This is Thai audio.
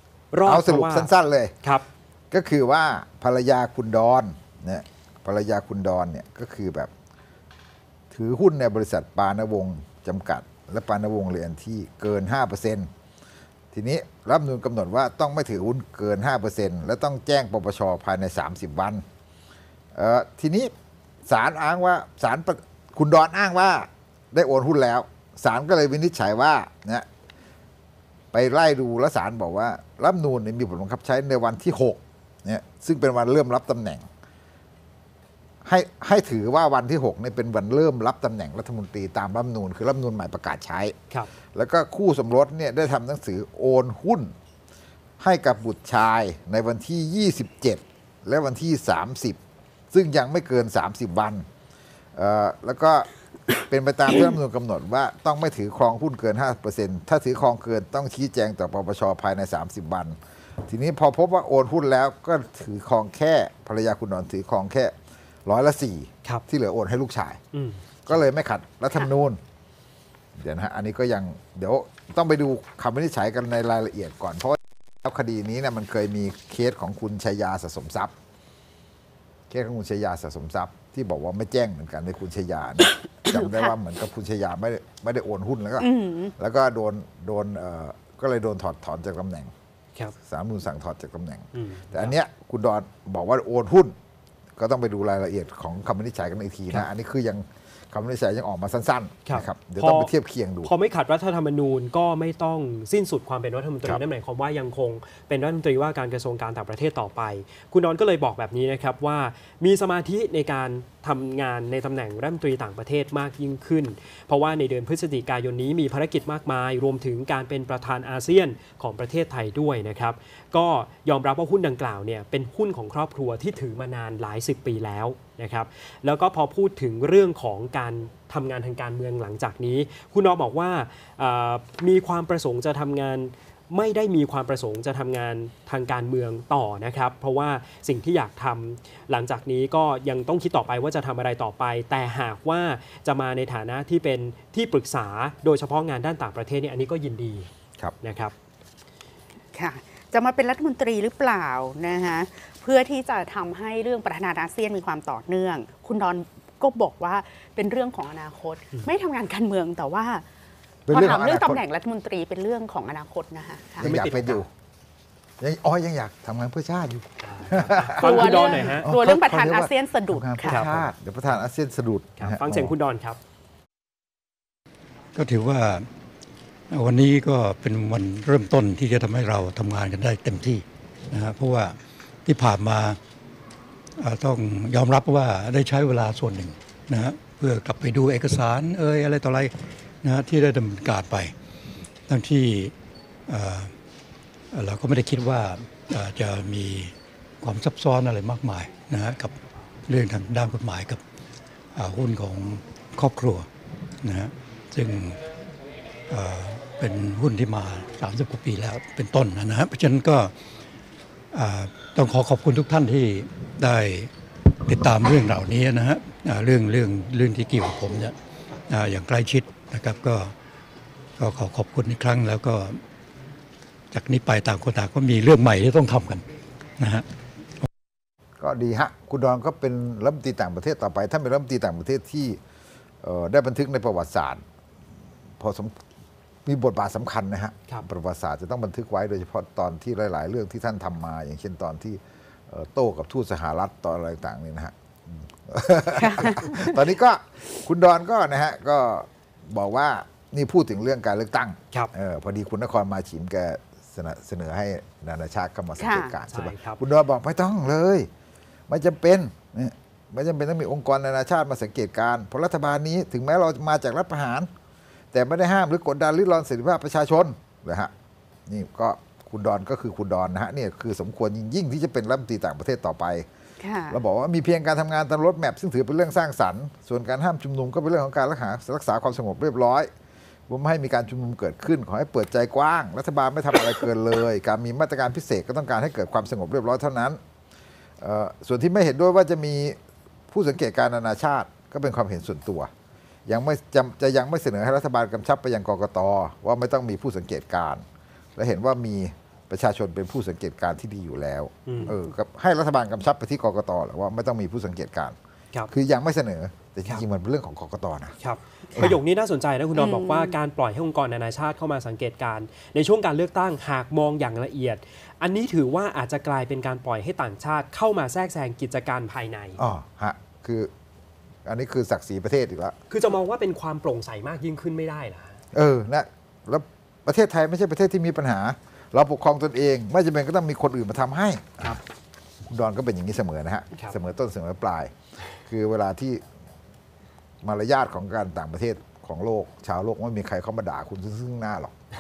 รอดเอาสรุปพะว่สั้น ๆเลยครับ ก็คือว่าภรรยาคุณดอนเนี่ยภรรยาคุณดอนเนี่ยก็คือแบบ ถือหุ้นในบริษัทปานวงศ์จำกัด และปานวงศ์เรียนที่เกิน 5%ทีนี้รัฐธรรมนูญกำหนดว่าต้องไม่ถือหุ้นเกิน 5%และต้องแจ้งปปชภายใน 30 วันเอ่อทีนี้ ศาลอ้างว่าศาลประคุณดอนอ้างว่าได้โอนหุ้นแล้วศาลก็เลยวินิจฉัยว่าเนี่ยไปไล่ดูแล้วศาลบอกว่ารัฐธรรมนูญเนี่ยมีผลบังคับใช้ในวันที่6เนี่ยซึ่งเป็นวันเริ่มรับตำแหน่ง ให้ให้ถือว่าวันที่6เนี่ยเป็นวันเริ่มรับตำแหน่งรัฐมนตรีตามรัฐธรรมนูญคือรัฐธรรมนูญใหม่ประกาศใช้ครับ แล้วก็คู่สมรสเนี่ยได้ทำหนังสือโอนหุ้น ให้กับบุตรชายในวันที่ 27 และวันที่ 30 ซึ่งยังไม่เกิน 30 วันเอ่อแล้วก็เป็นไปตามที่รัฐธรรมนูญกำหนดว่าต้องไม่ถือครองหุ้นเกิน 5%ถ้าถือครองเกินต้องชี้แจงต่อปปชภายใน 30 วัน ทีนี้พอพบว่าโอนหุ้นแล้วก็ถือครองแค่ภรรยาคุณนอนถือครองแค่ร้อยละสี่ครับที่เหลือโอนให้ลูกชายอืมก็เลยไม่ขัดรัฐธรรมนูญเดี๋ยวนะฮะอันนี้ก็ยังเดี๋ยวต้องไปดูคำวินิจฉัยกันในรายละเอียดก่อนเพราะว่าแล้วคดีนี้เนี่ยมันเคยมีเคสของคุณชัยยาสะสมทรัพย์ เคสของคุณชัยยาสะสมทรัพย์ที่บอกว่าไม่แจ้งเหมือนกันในคุณชัยยาเนี่ยจำได้ว่าเหมือนกับคุณชัยยาไม่ได้ไม่ได้โอนหุ้นแล้วก็อืมแล้วก็โดนโดนเอ่อก็เลยโดนถอดถอนจากตำแหน่งครับ สามนูนสั่งถอดจากตำแหน่ง อืม แต่อันเนี้ยคุณดอนบอกว่าโอนหุ้น ก็ต้องไปดูรายละเอียดของคำวินิจฉัยกันอีกทีครันะบอันนี้คือยัง คำวินิจฉัยยังออกมาสั้นครับๆนะครับเดี๋ยวพอต้องไปเทียบเคียงดู พอไม่ขัดรัฐธรรมนูญก็ไม่ต้องสิ้นสุดความเป็นรัฐมนตรีครับนั่นหมายความว่ายังคงเป็นรัฐมนตรีว่าการกระทรวงการต่างประเทศต่อไป คุณดอนก็เลยบอกแบบนี้นะครับว่ามีสมาธิในการทำงานในตำแหน่งรัฐมนตรีต่างประเทศมากยิ่งขึ้น เพราะว่าในเดือนพฤศจิกายนนี้มีภารกิจมากมาย รวมถึงการเป็นประธานอาเซียนของประเทศไทยด้วยนะครับ ก็ยอมรับว่าหุ้นดังกล่าวเนี่ยเป็นหุ้นของครอบครัวที่ถือมานานหลายสิบปีแล้ว นะครับแล้วก็พอพูดถึงเรื่องของการทำงานทางการเมืองหลังจากนี้ คุณนอบอกว่าเอ่อมีความประสงค์จะทำงานไม่ได้มีความประสงค์จะทำงานทางการเมืองต่อนะครับ เพราะว่าสิ่งที่อยากทำหลังจากนี้ก็ยังต้องคิดต่อไปว่าจะทำอะไรต่อไป แต่หากว่าจะมาในฐานะที่เป็นที่ปรึกษาโดยเฉพาะงานด้านต่างประเทศเนี่ยอันนี้ก็ยินดีครับนะครับค่ะ จะมาเป็นรัฐมนตรีหรือเปล่านะคะเพื่อที่จะทำให้เรื่องประธานาอาเซียนมีความต่อเนื่อง คุณดอนก็บอกว่าเป็นเรื่องของอนาคต ไม่ทำงานการเมืองแต่ว่าเป็นพอเรื่องถามของเรื่องอนาคตตำแหน่งรัฐมนตรีเป็นเรื่องของอนาคตนะคะค่ะยังอยากเป็นอยู่ยังอ๋อยังอยากทำงานเพื่อชาติอยู่ฟังคุณดอนหน่อยฮะกลัวเรื่องประธานอาเซียนสะดุดทำงานเพื่อค่ะชาติเดี๋ยวประธานอาเซียนสะดุดครับนะฮะฟังเสียงคุณดอนครับ ก็ถือว่า วันนี้ก็เป็นวันเริ่มต้นที่จะทำให้เราทำงานกันได้เต็มที่นะฮะเพราะว่าที่ผ่านมาเอ่อต้องยอมรับว่าได้ใช้เวลาส่วนหนึ่งนะฮะเพื่อกลับไปดูเอกสารเอ่ยอะไรต่ออะไรนะฮะที่ได้ดำเนินการไปทั้งที่เอ่อเราก็ไม่ได้คิดว่าเอ่อจะมีความซับซ้อนอะไรมากมายนะฮะกับเรื่องทางด้านกฎหมายกับอ่าหุ้นของครอบครัวนะฮะซึ่ง เป็นหุ้นที่มา 30 กว่าปีแล้วเป็นต้นนะฮะเพราะฉะนั้นก็ต้องขอขอบคุณทุกท่านที่ได้ติดตามเรื่องเหล่านี้นะฮะเรื่องเรื่องเรื่องที่เกี่ยวกับผมเนี่ยอย่างใกล้ชิดนะครับก็ก็ขอขอบคุณอีกครั้งแล้วก็จากนี้ไปต่างคนต่างก็มีเรื่องใหม่ที่ต้องทำกันนะฮะก็ดีฮะ คุณดอนก็เป็นรัฐมนตรีต่างประเทศต่อไปท่าเป็นรัฐมนตรีต่างประเทศที่ได้บันทึกในประวัติศาสตร์ พอสม มีบทบาทสำคัญนะฮะครับประวัติศาสตร์จะต้องบันทึกไว้โดยเฉพาะตอนที่หลาย ๆ เรื่องที่ท่านทำมา อย่างเช่นตอนที่เอ่อโต้กับทูตสหรัฐตอนอะไรต่างๆนี่นะฮะอืมตอนนี้ก็คุณดอนก็นะฮะก็บอกว่านี่พูดถึงเรื่องการเลือกตั้งครับเออพอดีคุณนครมาฉิมแกเสนอเสนอให้นานาชาติเข้ามาสังเกตการณ์ค่ะใช่ไหมใช่ครับคุณดอนบอกไม่ต้องเลยไม่จำเป็นเนี่ยไม่จำเป็นต้องมีองค์กรนานาชาติมาสังเกตการณ์เพราะรัฐบาลนี้ถึงแม้เรามาจากรัฐประหาร แต่ไม่ได้ห้ามหรือกดดันริดรอนเสรีภาพประชาชนนะฮะนี่ก็คุณดอนก็คือคุณดอนนะฮะนี่คือสมควรยิ่งๆที่จะเป็นรัฐมนตรีต่างประเทศต่อไปค่ะเราบอกว่ามีเพียงการทำงานตามรถแมพซึ่งถือเป็นเรื่องสร้างสรรค์ ส่วนการห้ามชุมนุมก็เป็นเรื่องของการรักษารักษาความสงบเรียบร้อยผมไม่ให้มีการชุมนุมเกิดขึ้น ขอให้เปิดใจกว้าง รัฐบาลไม่ทำอะไรเกินเลย การมีมาตรการพิเศษก็ต้องการให้เกิดความสงบเรียบร้อยเท่านั้นเอ่อส่วนที่ไม่เห็นด้วยว่าจะมีผู้สังเกตการณ์นานาชาติก็เป็นความเห็นส่วนตัว ยังไม่จะจะยังไม่เสนอให้รัฐบาลกำชับไปยังกกตว่าไม่ต้องมีผู้สังเกตการณ์และเห็นว่ามีประชาชนเป็นผู้สังเกตการณ์ที่ดีอยู่แล้วอืมเออก็ให้รัฐบาลกำชับไปที่กกตแหละว่าไม่ต้องมีผู้สังเกตการณ์ครับคือยังไม่เสนอแต่จครับริงๆมันเป็นเรื่องของกกตนะครับประโยคนี้น่าสนใจนะคุณดอนอืมบอกว่าการปล่อยให้องค์กรนานาชาติเข้ามาสังเกตการณ์ในช่วงการเลือกตั้งหากมองอย่างละเอียด อันนี้ถือว่าอาจจะกลายเป็นการปล่อยให้ต่างชาติเข้ามาแทรกแซงกิจการภายในอ๋อฮะคือ อันนี้คือศักดิ์ศรีประเทศอีกแล้วคือจะมองว่าเป็นความโปร่งใสมากยิ่งขึ้นไม่ได้เหรอฮะเออนะแล้วประเทศไทยไม่ใช่ประเทศที่มีปัญหา เราปกครองตนเอง ไม่จำเป็นก็ต้องมีคนอื่นมาทำให้ครับคุณดอนก็เป็นอย่างนี้เสมอนะฮะครับเสมอต้นเสมอปลาย คือเวลาที่มารยาทของการต่างประเทศของโลก ชาวโลกไม่มีใครเข้ามาด่าคุณซึ่งหน้าหรอก